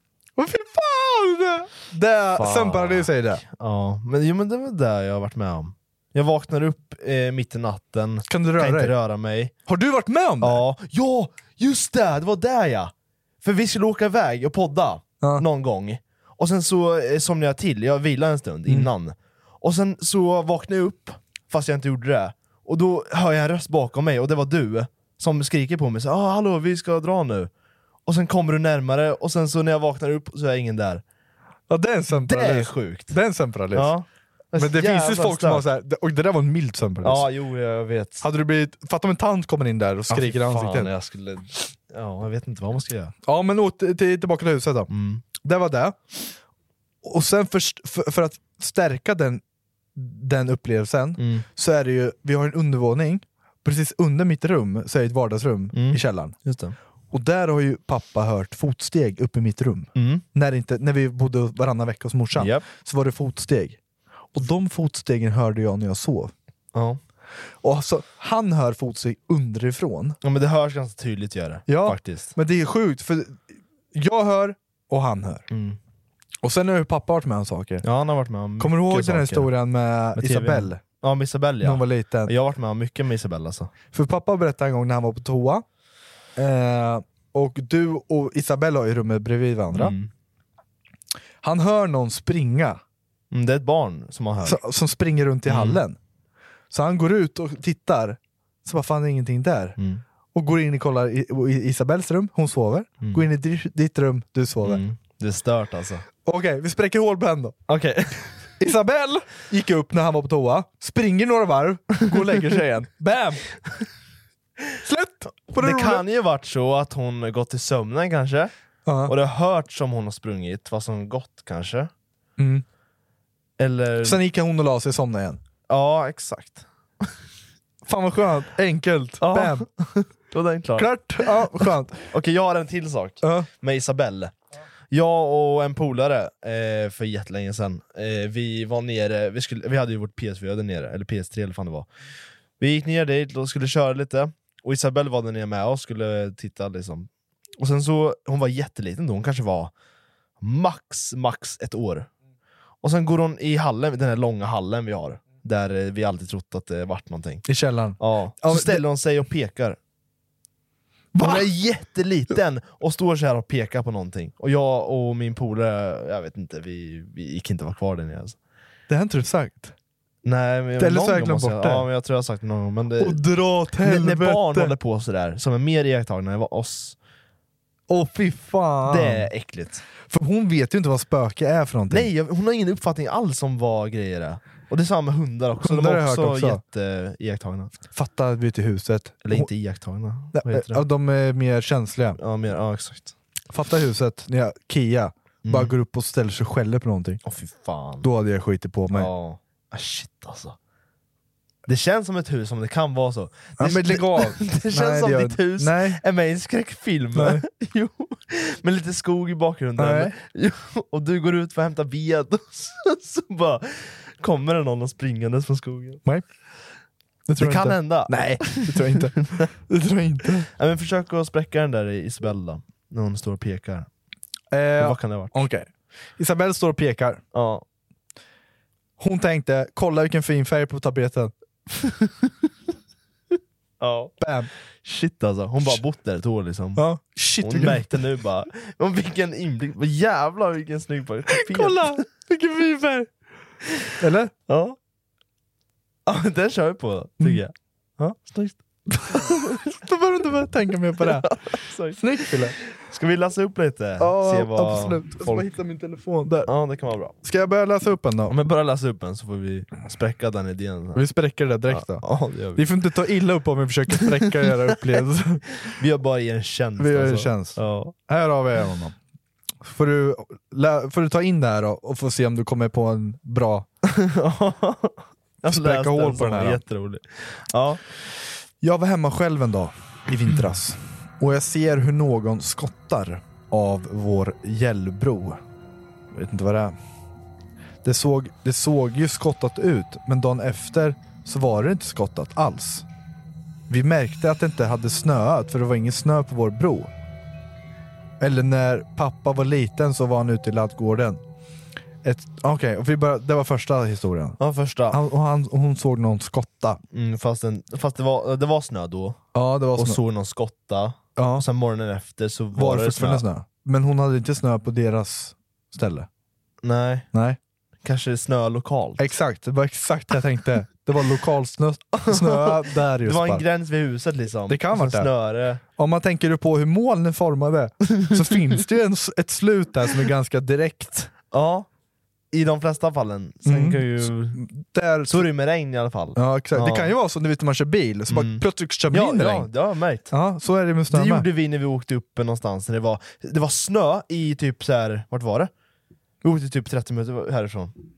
Åh fy fan! Det, Fuck. sömnparalys säger det. Ja, men, jo, men det var det jag har varit med om. Jag vaknar upp eh, mitt i natten, Kan du röra kan inte dig? röra mig. Har du varit med om det? Ja, ja, just det! Det var där ja! För vi skulle åka iväg och podda Ja. någon gång, och sen så eh, somnade jag till, jag vilade en stund Mm. innan. Och sen så vaknade jag upp, fast jag inte gjorde det, och då hör jag en röst bakom mig, och det var du, som skriker på mig så ah, hallå vi ska dra nu. Och sen kommer du närmare, och sen så när jag vaknar upp så är ingen där. Ja, det är en Det är sömnparalys. sjukt! Det är en sömnparalys. Ja. Men det Jävla finns ju folk som starkt. har såhär, och det där var en mild sömnparalys. Ja, jo jag vet. Hade du blivit, fatta om en tant kommer in där och Ja, skriker i fan, ansiktet. Jag skulle, ja, jag vet inte vad man ska göra. Ja, men åter, till, tillbaka till huset då. Mm. Det var det. Och sen för, för, för att stärka den, den upplevelsen, Mm. så är det ju, vi har en undervåning, precis under mitt rum så är det ett vardagsrum Mm. i källaren. Just det. Och där har ju pappa hört fotsteg uppe i mitt rum. Mm. När, inte, när vi bodde varannan vecka hos morsan, så var det fotsteg. Och de fotstegen hörde jag när jag sov. Och alltså, han hör fotsteg underifrån. Ja men det hörs ganska tydligt gör det. Ja, Faktiskt. men det är sjukt för jag hör och han hör. Mm. Och sen har ju pappa varit med om saker. Ja han har varit med om Kommer du ihåg Mm. mycket den här saker. historien med, Med TV. Isabelle? Ja med Isabelle När ja. hon var liten. Jag har varit med om mycket med Isabelle alltså. För pappa berättade en gång när han var på toa, eh, och du och Isabella har ju rummet bredvid varandra. Han hör någon springa. Mm, det är ett barn som han hör. Som, springer runt i hallen. Så han går ut och tittar, så bara fan det är ingenting där. Och går in och kollar i, i Isabells rum, hon sover. Går in i di- ditt rum, du sover. Mm, Det är stört alltså. Okej, vi spräcker hål på henne då. Okej. Isabelle gick upp när han var på toa, springer några varv, går och lägger sig igen. Bam! Slut! På det det roliga. kan ju varit så att hon gått till sömnen kanske. Och det har hört som hon har sprungit, vad som gått kanske. Mm. Eller... Sen gick hon och la sig och somnade igen. Ja, exakt. Fan vad skönt, enkelt. Bam! Då är den klar. Klart! Ja, skönt. Okej, jag har en till sak med Isabelle. Jag och en polare eh, för jättelänge sedan, eh, vi var nere, vi, skulle, vi hade ju vårt PS4 där nere, eller PS3 eller vad fan det var. Vi gick ner dit och skulle köra lite, och Isabelle var där nere med oss skulle titta liksom. Och sen så, hon var jätteliten då, hon kanske var max, max ett år. Och sen går hon i hallen, den här långa hallen vi har, där eh, vi alltid trott att det vart någonting. I källaren. Ja. Ja, Så men ställer hon sig och pekar. Hon är jätteliten och står så här och pekar på någonting. Och jag och min polare, jag vet inte, vi, vi gick inte vara kvar där nere. Alltså. Det har inte du sagt. Nej, men Eller så någon har jag gång glömt måste bort det. Ja, men jag tror jag har sagt det någon gång. Men det, Och dra åt Eh, när, när helvete! barn håller på sådär, som är mer iakttagna än oss, Åh fy fan! det är äckligt. För hon vet ju inte vad spöke är för någonting. Nej, jag, hon har ingen uppfattning alls om vad grejer är. Och det är samma med hundar också, Hundar har de är jag hört också, också. jätteiakttagna. Fatta att vi är ute i huset. Eller inte iakttagna, Hon, vad nej, heter ja, det? de är mer känsliga. Ja, mer, ja exakt. Fatta huset när jag, Kia, Mm. bara går upp och ställer sig och skäller på någonting. Åh fy fan. Då hade jag skitit på mig. Ja, ah, shit alltså. Det känns som ett hus som det kan vara så. Ja, det, men lägg av. det känns Nej, som det gör- ditt hus Nej. är med i en skräckfilm. Nej. jo. Med lite skog i bakgrunden. Nej. Jo. Och du går ut för att hämta ved och så, så bara kommer det någon springandes från skogen. Nej. Det, tror Det kan jag inte. hända. Nej, det tror jag inte. Det tror jag inte. Nej, men försök att spräcka den där i Isabella, när hon står och pekar. Eh, Vad kan det ha varit? Okej. Isabelle står och pekar. Ja. Hon tänkte, kolla vilken fin färg på tapeten. ja. Bam! Shit alltså, hon bara bott där ett år liksom. Ja. Shit, Hon vilken- märkte nu bara, men vilken inblick, vad jävlar vilken snygg pojk. Kolla! Vilken fin färg! Eller? Ja. ja, den kör vi på tycker jag. Ja, snyggt. Då behöver du inte börja tänka mer på det. Sorry. Snyggt Fille! Ska vi läsa upp lite? Se Alltså, vad absolut. Jag ska bara Folk... hitta min telefon där. Ja, det kan vara bra. Ska jag börja läsa upp en Ja, då? men börja läsa upp en så får vi spräcka den idén. Vi spräcker det där direkt då. Ja, det gör vi. Ni får inte ta illa upp om vi försöker spräcka era upplevelser. Vi gör bara er en tjänst. Vi gör er en alltså. tjänst. Ja. Här har vi honom. Får du, lä- får du ta in det här då och få se om du kommer på en bra... Jag Spräcka läste hål på en som den här, var då. Jätterolig. Ja. Jag var hemma själv en dag i vintras och jag ser hur någon skottar av vår gällbro. Jag vet inte vad det är. Det såg, det såg ju skottat ut, men dagen efter så var det inte skottat alls. Vi märkte att det inte hade snöat för det var ingen snö på vår bro. Eller när pappa var liten så var han ute i laddgården. Ett- Okej, och vi börjar- det var första historien. ja, första. Han, och han, och hon såg någon skotta. Mm, fast den, fast det, var, det var snö då, Ja, det var och snö. såg någon skotta, Ja. och sen morgonen efter så var, var det det snö. fortfarande snö. Men hon hade inte snö på deras ställe. Nej, Nej. kanske snö lokalt. Exakt, det var exakt det jag tänkte. Det var lokalsnö snö där Det just var bara. en gräns vid huset liksom. Det kan Och vara sen det. snöre. Om man tänker på hur molnen är formade så finns det ju en, s- ett slut där som är ganska direkt. Ja, I de flesta fallen. Sen Mm. kan ju... Där, så är det ju med regn i alla fall. Ja exakt, det Ja. Mm. kan ju vara så när man kör bil, så bara plötsligt kör man Ja, in i ja, regn. det har jag märkt. Ja, så är det med snö Det med. gjorde vi när vi åkte upp någonstans, när det var, det var snö i typ så här, vart var det? Vi åkte typ 30 minuter härifrån.